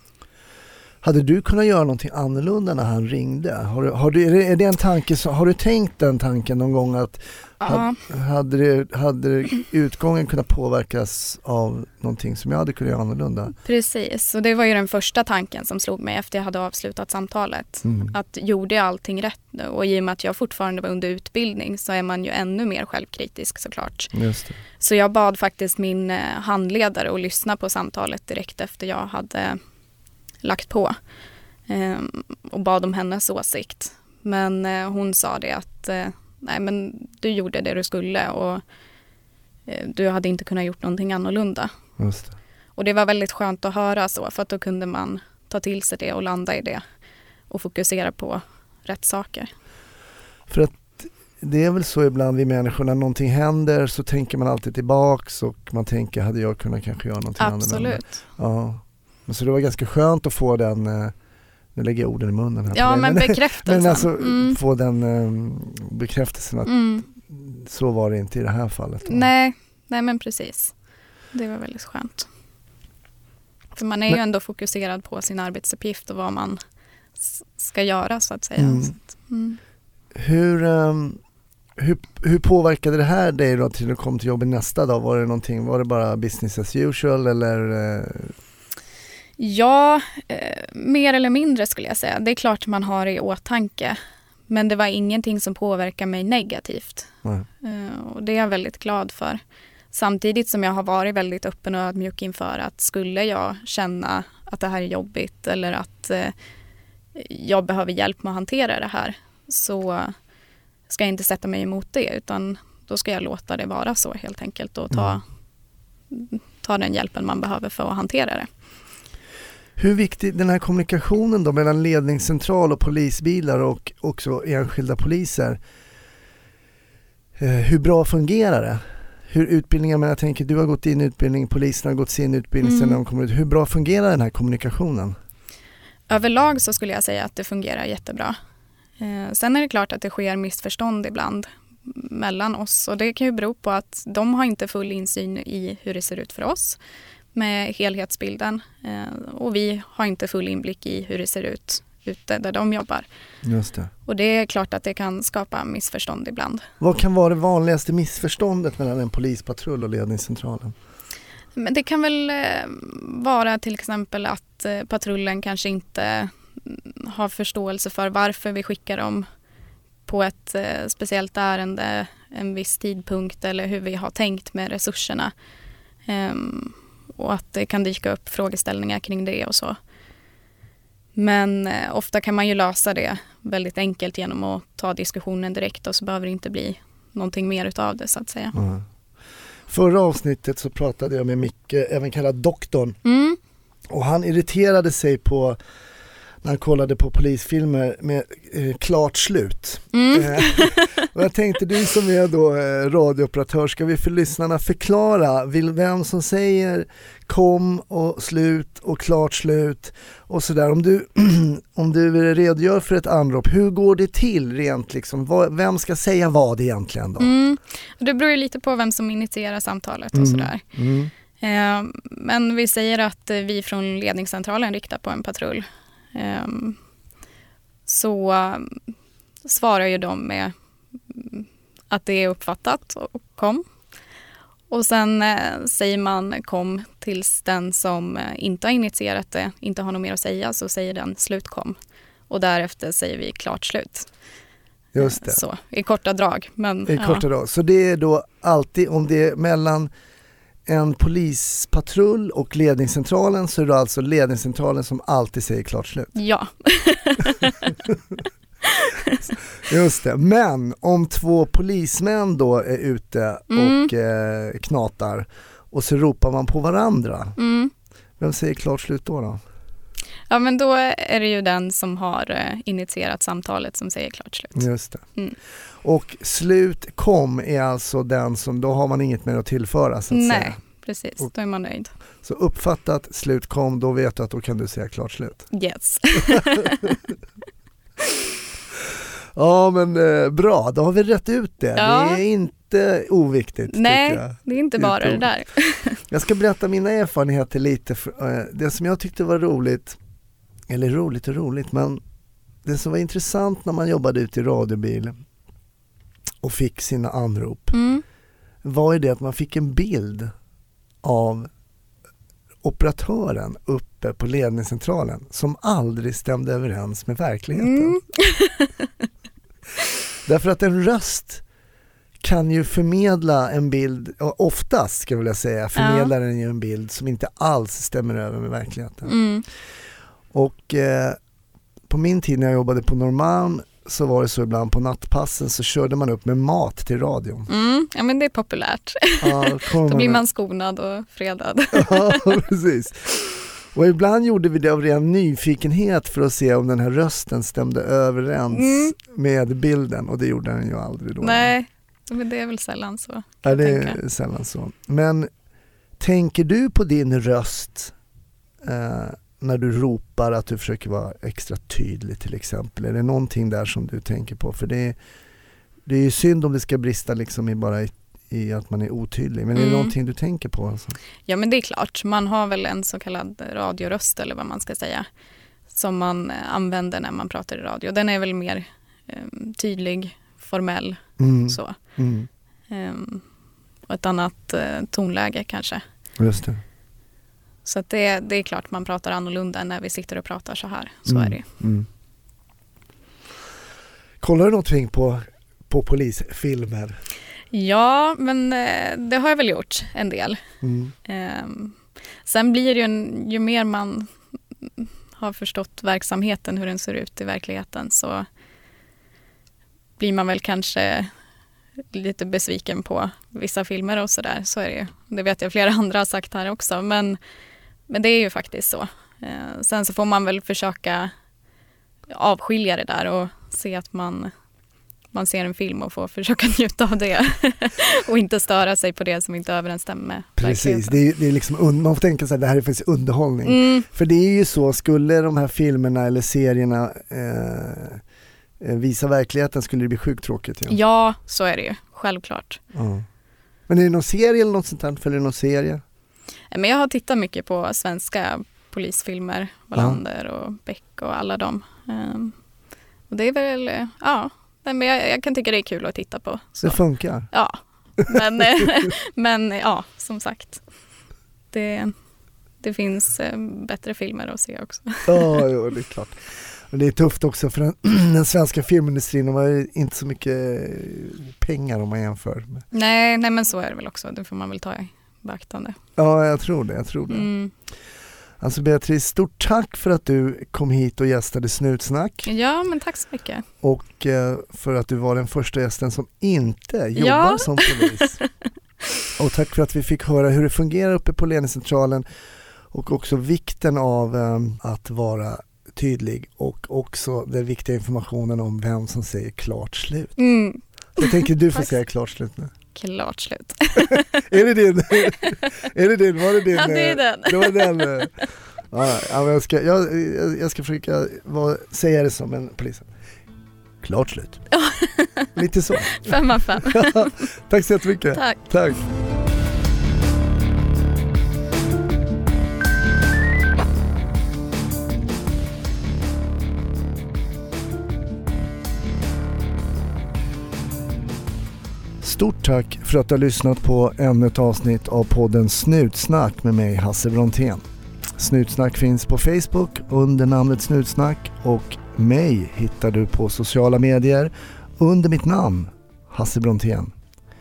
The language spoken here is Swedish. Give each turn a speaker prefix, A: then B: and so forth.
A: Hade du kunnat göra någonting annorlunda när han ringde? Har, du- har, du, är, det, är det en tanke som, har du tänkt den tanken någon gång att
B: Ja,
A: hade, det, hade utgången kunnat påverkas av någonting som jag hade kunnat göra annorlunda?
B: precis. Och det var ju den första tanken som slog mig efter jag hade avslutat samtalet.
A: Mm.
B: Att gjorde jag allting rätt nu? Och i och med att jag fortfarande var under utbildning så är man ju ännu mer självkritisk såklart.
A: Just det.
B: Så jag bad faktiskt min eh, handledare att lyssna på samtalet direkt efter jag hade lagt på. Ehm, och bad om hennes åsikt. Men eh, hon sa det att eh, nej men du gjorde det du skulle och eh, du hade inte kunnat gjort någonting annorlunda.
A: Just det.
B: Och det var väldigt skönt att höra så för att då kunde man ta till sig det och landa i det och fokusera på rätt saker.
A: För att det är väl så ibland vi människor, när någonting händer så tänker man alltid tillbaks och man tänker, hade jag kunnat kanske göra någonting annorlunda?
B: Absolut.
A: Ja. Men så det var ganska skönt att få den, eh, nu lägger jag orden i munnen här
B: Ja men bekräftelsen.
A: men alltså
B: mm.
A: få den eh, bekräftelsen att
B: Mm.
A: så var det inte i det här fallet. då.
B: Nej, nej men precis. Det var väldigt skönt. För man är ju ändå fokuserad på sin arbetsuppgift och vad man ska göra så att säga.
A: Mm.
B: Så att, mm.
A: Hur, ehm, hur, hur påverkade det här dig då till du kom till jobbet nästa dag? Var det någonting, var det bara business as usual eller? eh,
B: Ja, eh, mer eller mindre skulle jag säga. Det är klart man har i åtanke. Men det var ingenting som påverkar mig negativt. Eh, och det är jag väldigt glad för. Samtidigt som jag har varit väldigt öppen och ödmjuk inför att skulle jag känna att det här är jobbigt eller att eh, jag behöver hjälp med att hantera det här så ska jag inte sätta mig emot det utan då ska jag låta det vara så helt enkelt och ta, ta den hjälpen man behöver för att hantera det.
A: Hur viktig den här kommunikationen då mellan ledningscentral och polisbilar och också enskilda poliser. Eh, hur bra fungerar det? Hur utbildningen, men jag tänker du har gått in i utbildning, polisen har gått sin utbildning sen
B: Mm.
A: de kommer ut. Hur bra fungerar den här kommunikationen?
B: Överlag så skulle jag säga att det fungerar jättebra. Eh, sen är det klart att det sker missförstånd ibland mellan oss och det kan ju bero på att de har inte full insyn i hur det ser ut för oss med helhetsbilden eh, och vi har inte full inblick i hur det ser ut ute där de jobbar.
A: Just det.
B: Och det är klart att det kan skapa missförstånd ibland.
A: Vad kan vara det vanligaste missförståndet mellan en polispatrull och ledningscentralen?
B: Men det kan väl eh, vara till exempel att eh, patrullen kanske inte mm, har förståelse för varför vi skickar dem på ett speciellt ärende en viss tidpunkt eller hur vi har tänkt med resurserna. Ehm, och att det kan dyka upp frågeställningar kring det och så. Men eh, ofta kan man ju lösa det väldigt enkelt genom att ta diskussionen direkt och så behöver det inte bli någonting mer utav det så att säga.
A: Ja. Förra avsnittet så pratade jag med Micke, även kallad doktorn,
B: Mm,
A: och han irriterade sig på när han kollade på polisfilmer med eh, klart slut.
B: mm.
A: Eh, och jag tänkte du som är då eh, radiooperatör, ska vi för lyssnarna förklara vill vem som säger kom och slut och klart slut och sådär. Om du, om du redogör för ett anrop, hur går det till rent liksom? Vad- Vem ska säga vad egentligen då?
B: Mm. Det beror ju lite på vem som initierar samtalet och
A: Mm.
B: sådär.
A: Mm.
B: Eh, men vi säger att eh, vi från ledningscentralen riktar på en patrull. Eh, så eh, svarar ju de med mm, att det är uppfattat och kom. Och sen eh, säger man kom tills den som eh, inte har initierat det inte har något mer att säga så säger den slut kom. Och därefter säger vi klart slut.
A: Just det.
B: Så, i korta drag. Men,
A: I
B: ja.
A: korta drag. Så det är då alltid, om det är mellan en polispatrull och ledningscentralen så är det alltså ledningscentralen som alltid säger klart slut.
B: Ja,
A: Just det, men om två polismän då är ute
B: Mm.
A: och eh, knatar och så ropar man på varandra,
B: mm.
A: vem säger klart slut då? då?
B: Ja, men då är det ju den som har eh, initierat samtalet som säger klart slut.
A: Just det.
B: Mm.
A: Och slut kom är alltså den som, då har man inget mer att tillföra så att
B: Nej,
A: säga.
B: precis.
A: Och-
B: Då är man nöjd.
A: Så uppfattat, slut kom, då vet du att då kan du säga klart slut.
B: Yes.
A: Ja men eh, bra, då har vi rätt ut det.
B: Ja.
A: Det är inte oviktigt
B: Nej. Det är inte
A: Det
B: bara det
A: inte
B: där.
A: Jag ska berätta mina erfarenheter lite. För, eh, det som jag tyckte var roligt, eller roligt och roligt, men det som var intressant när man jobbade ute i radiobil och fick sina anrop
B: Mm.
A: var ju det att man fick en bild av operatören uppe på ledningscentralen som aldrig stämde överens med verkligheten.
B: Mm.
A: Därför att en röst kan ju förmedla en bild, ja, oftast ska jag vilja säga, förmedlar den ju en bild som inte alls stämmer över med verkligheten.
B: Mm.
A: Och eh, på min tid när jag jobbade på Norrmalm så var det så ibland på nattpassen så körde man upp med mat till radion.
B: Mm. Ja, men det är populärt.
A: Ja, då
B: blir man skonad och fredad.
A: Ja, precis. Och ibland gjorde vi det av ren nyfikenhet för att se om den här rösten stämde överens
B: Mm.
A: med bilden och det gjorde den ju aldrig då.
B: Nej, men det är väl sällan så.
A: Ja, det är
B: tänka.
A: sällan så. Men tänker du på din röst eh, när du ropar att du försöker vara extra tydlig till exempel? Är det någonting där som du tänker på? För det är, det är ju synd om det ska brista liksom i bara i, i att man är otydlig. Men är det
B: Mm.
A: någonting du tänker på? Alltså?
B: Ja, men det är klart. Man har väl en så kallad radioröst eller vad man ska säga som man eh, använder när man pratar i radio. Den är väl mer eh, tydlig formell
A: Mm.
B: så.
A: Mm.
B: Ehm, och ett annat eh, tonläge kanske.
A: Just det.
B: Så det, det är klart man pratar annorlunda när vi sitter och pratar så här. Så
A: Mm.
B: är det.
A: Mm. Kollar du någonting på, på polisfilmer?
B: Ja, men eh, det har jag väl gjort en del.
A: Mm.
B: Ehm, sen blir det ju, en, ju mer man har förstått verksamheten, hur den ser ut i verkligheten, så blir man väl kanske lite besviken på vissa filmer och sådär. Så är det ju. Det vet jag flera andra har sagt här också. Men, men det är ju faktiskt så. Eh, sen så får man väl försöka avskilja det där och se att man, man ser en film och får försöka njuta av det. och inte störa sig på det som inte överensstämmer med
A: Precis, det är, det är liksom, man får tänka sig att det här är faktiskt underhållning.
B: Mm,
A: För det är ju så, skulle de här filmerna eller serierna eh, eh, visa verkligheten skulle det bli sjukt tråkigt. Ja.
B: ja, så är det ju. Självklart.
A: Ja. Men är det någon serie eller något sånt där? Följer du någon serie?
B: Men jag har tittat mycket på svenska polisfilmer, Wallander och Beck och alla dem. Ehm, och det är väl, eh, ja, men jag, jag kan tycka det är kul att titta på. Så.
A: Det funkar.
B: Ja, men, eh, men eh, ja, som sagt. Det, det finns bättre filmer att se också.
A: Ja, jo, det är klart. Och det är tufft också för den, den svenska filmindustrin, de har inte så mycket pengar om man jämför. med-
B: Nej, nej, men så är det väl också. Det får man väl ta i beaktande.
A: Ja, jag tror det. Jag tror det.
B: Mm.
A: Alltså Beatrice, stort tack för att du kom hit och gästade Snutsnack
B: Ja, men tack så mycket.
A: och eh, för att du var den första gästen som inte jobbar
B: Ja.
A: som polis. Och tack för att vi fick höra hur det fungerar uppe på ledningscentralen och också vikten av eh, att vara tydlig och också den viktiga informationen om vem som säger klart slut.
B: Mm.
A: Jag tänker du får säga klart slut nu.
B: Klart slut.
A: Är det din? är det din? Var det din?
B: Ja, det är
A: eh,
B: den.
A: Det var den. eh. Ja, jag, ska, jag, jag- jag ska försöka vara, säga det som en polis. Klart slut. Lite så.
B: Fem av fem.
A: Tack så jättemycket.
B: Tack.
A: Tack. Stort tack för att du har lyssnat på ännu ett avsnitt av podden Snutsnack med mig Hasse Brontén. Snutsnack finns på Facebook under namnet Snutsnack och mig hittar du på sociala medier under mitt namn Hasse Brontén.